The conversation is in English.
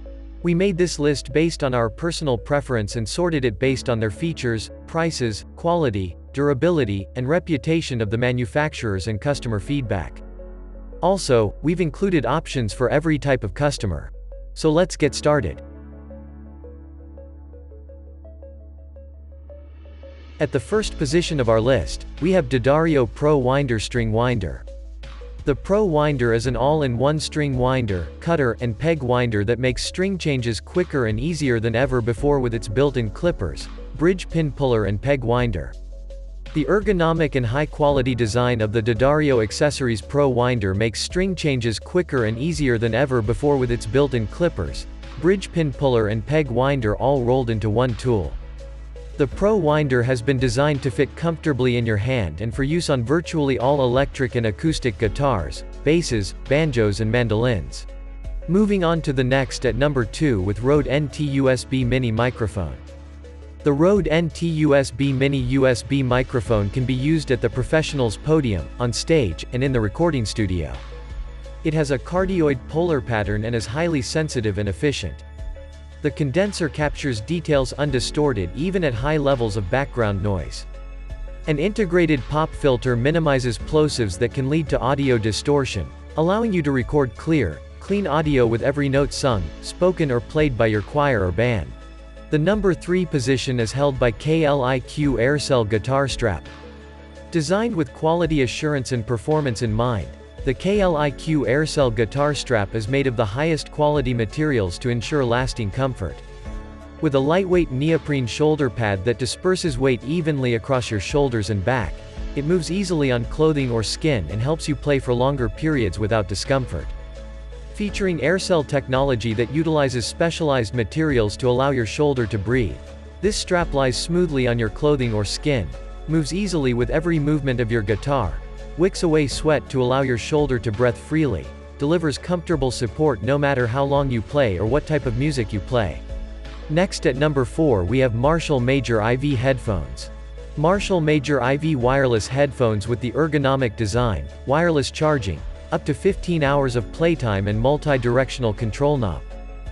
We made this list based on our personal preference and sorted it based on their features, prices, quality, durability, and reputation of the manufacturers and customer feedback. Also, we've included options for every type of customer. So let's get started. At the first position of our list, we have D'Addario Pro Winder String Winder. The Pro Winder is an all-in-one string winder, cutter, and peg winder that makes string changes quicker and easier than ever before with its built-in clippers, bridge pin puller and peg winder. The ergonomic and high-quality design of the D'Addario Accessories Pro Winder makes string changes quicker and easier than ever before with its built-in clippers, bridge pin puller and peg winder all rolled into one tool. The Pro Winder has been designed to fit comfortably in your hand and for use on virtually all electric and acoustic guitars, basses, banjos and mandolins. Moving on to the next at number 2 with Rode NT USB Mini Microphone. The Rode NT USB Mini USB microphone can be used at the professional's podium, on stage, and in the recording studio. It has a cardioid polar pattern and is highly sensitive and efficient. The condenser captures details undistorted even at high levels of background noise. An integrated pop filter minimizes plosives that can lead to audio distortion, allowing you to record clear, clean audio with every note sung, spoken or played by your choir or band. The number 3 position is held by KLIQ Aircell Guitar Strap. Designed with quality assurance and performance in mind, the KLIQ Aircell guitar strap is made of the highest quality materials to ensure lasting comfort. With a lightweight neoprene shoulder pad that disperses weight evenly across your shoulders and back, it moves easily on clothing or skin and helps you play for longer periods without discomfort. Featuring Aircell technology that utilizes specialized materials to allow your shoulder to breathe. This strap lies smoothly on your clothing or skin, moves easily with every movement of your guitar, Wicks away sweat to allow your shoulder to breathe freely, delivers comfortable support no matter how long you play or what type of music you play. Next at number 4 we have Marshall Major IV headphones. Marshall Major IV wireless headphones with the ergonomic design, wireless charging, up to 15 hours of playtime and multi-directional control knob.